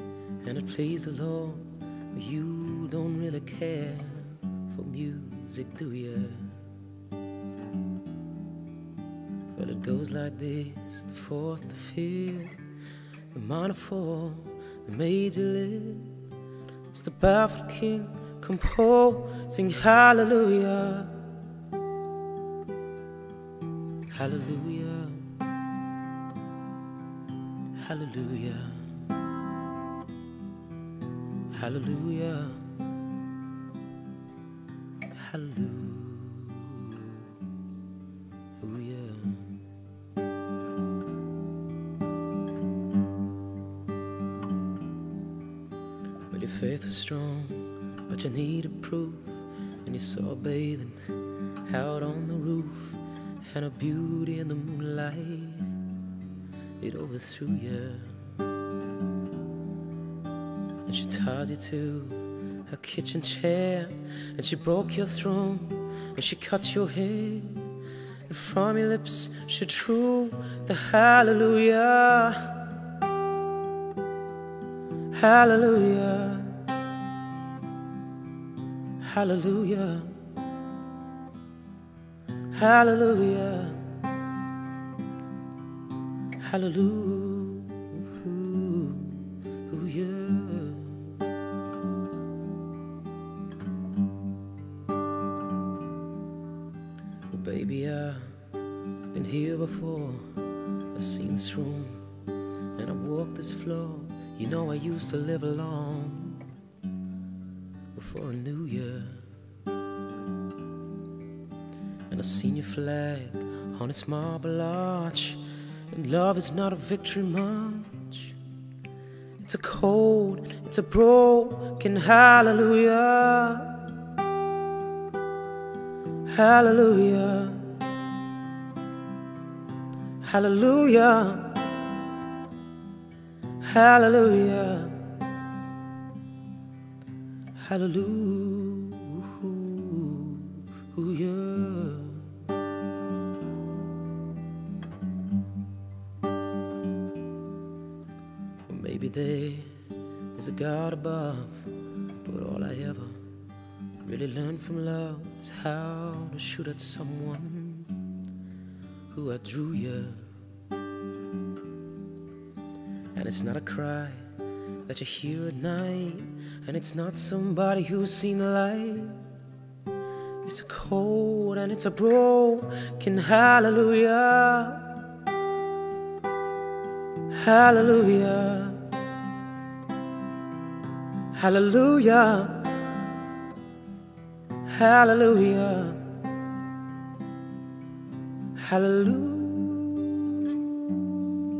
and it pleased the Lord. But you don't really care for music, do you? Well, it goes like this the fourth, the fifth, the minor fall, the major lift. It's the baffled king composing hallelujah. Hallelujah. Hallelujah. Hallelujah. Hallelujah. Well, your faith is strong, but you needed proof. And you saw bathing out on the roof, and a beauty in the moonlight. It overthrew you. And she tied you to her kitchen chair, and she broke your throne, and she cut your hair. And from your lips she drew the hallelujah. Hallelujah. Hallelujah. Hallelujah. Hallelujah. Oh yeah. Well, baby, I've been here before. I've seen this room and I walked this floor. You know, I used to live alone before I knew you. And I seen your flag on its marble arch. Love is not a victory march. It's a cold, it's a broken hallelujah. Hallelujah. Hallelujah. Hallelujah. Hallelujah. Maybe there is a God above, but all I ever really learned from love is how to shoot at someone who I drew you. And it's not a cry that you hear at night, and it's not somebody who's seen the light. It's a cold and it's a broken hallelujah. Hallelujah. Hallelujah. Hallelujah. Hallelujah.